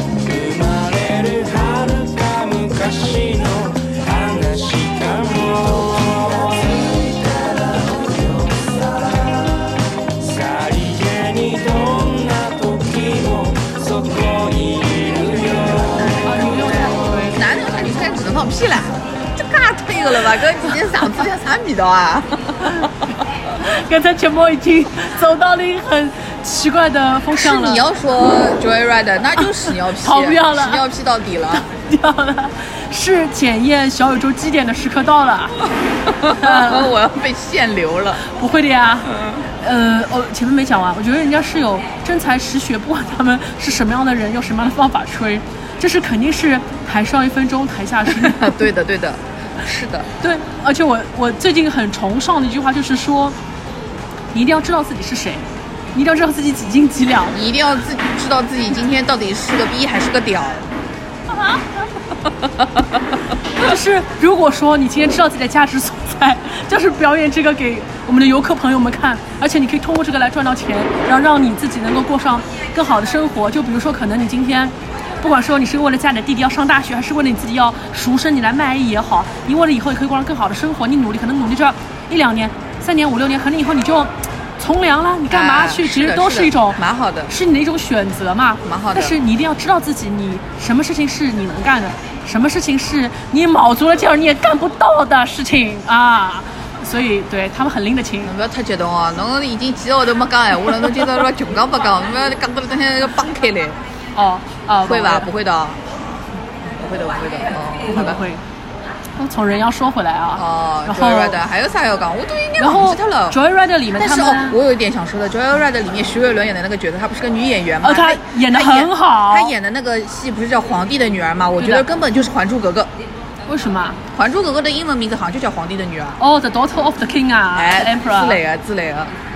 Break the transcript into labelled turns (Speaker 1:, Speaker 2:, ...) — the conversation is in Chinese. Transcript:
Speaker 1: 生まれる遥か昔の話かもさりげにどんな時もそこにいるよ
Speaker 2: 哦，你不用看，男的看你现在只能放屁啦，这尬退个了吧？哥，你今天嗓子现在啥味道啊？
Speaker 3: 刚才节目已经走到了一个很奇怪的风
Speaker 2: 是
Speaker 3: 向了，
Speaker 2: 你要说 Joyride，那就是屎尿屁，
Speaker 3: 跑不掉了
Speaker 2: 屎尿屁到底 了。
Speaker 3: 掉了，是检验小宇宙基点的时刻到了。
Speaker 2: 我要被限流了。
Speaker 3: 不会的呀，呃，哦，前面没讲完，我觉得人家是有真才实学，不管他们是什么样的人，用什么样的方法吹，这是肯定是台上一分钟，台下十 年。
Speaker 2: 啊，对的，对的，是的，
Speaker 3: 对，而且我我最近很崇尚的一句话就是说，你一定要知道自己是谁，你一定要知道自己几斤几两。
Speaker 2: 你一定要自己知道自己今天到底是个逼还是个屌。
Speaker 3: 就是如果说你今天知道自己的价值所在，就是表演这个给我们的游客朋友们看，而且你可以通过这个来赚到钱，然后让你自己能够过上更好的生活。就比如说，可能你今天。不管说你是为了家里的弟弟要上大学，还是为了你自己要赎身，你来卖艺也好，你为了以后也可以过上更好的生活，你努力可能努力这一两年、三年、五六年，可能以后你就从良了，你干嘛
Speaker 2: 啊
Speaker 3: 去？
Speaker 2: 是
Speaker 3: 其实
Speaker 2: 的
Speaker 3: 都
Speaker 2: 是
Speaker 3: 是
Speaker 2: 的
Speaker 3: 一种
Speaker 2: 蛮好的
Speaker 3: 是你的一种选择嘛，
Speaker 2: 蛮好的
Speaker 3: 但是你一定要知道自己，你什么事情是你能干的，什么事情是你卯足了劲儿你也干不到的事情啊。所以对他们很拎得清。
Speaker 2: 侬不要太激动哦，侬已经几个号头没讲哎闲话了，侬今朝说穷讲不讲，侬不要讲到了等下要崩开来。
Speaker 3: 哦，啊，
Speaker 2: 会吧？不
Speaker 3: 不
Speaker 2: 会的哦，不会的，不会的。哦，好
Speaker 3: 会
Speaker 2: 的
Speaker 3: 不。会。那从人妖说回来啊，
Speaker 2: 哦
Speaker 3: 然后
Speaker 2: ，Joyride 还有啥要讲？我都应该
Speaker 3: 然
Speaker 2: 忘
Speaker 3: 后
Speaker 2: 记掉了。
Speaker 3: Joyride 里面
Speaker 2: 但
Speaker 3: 他
Speaker 2: 是哦，
Speaker 3: 们
Speaker 2: 我有一点想说的，Joyride 里面徐伟伦演的那个角色，她不是个女演员吗？
Speaker 3: 哦她演得很好
Speaker 2: 她演的那个戏不是叫《皇帝的女儿》吗？我觉得
Speaker 3: 对的
Speaker 2: 根本就是《还珠格
Speaker 3: 哦
Speaker 2: 格》，《
Speaker 3: 为什么啊
Speaker 2: 还珠格格》的英文名字好像就叫《皇帝的女儿》。
Speaker 3: 哦，The Daughter of the King 啊
Speaker 2: 哎，
Speaker 3: ，Emperor
Speaker 2: 之类的，之类的。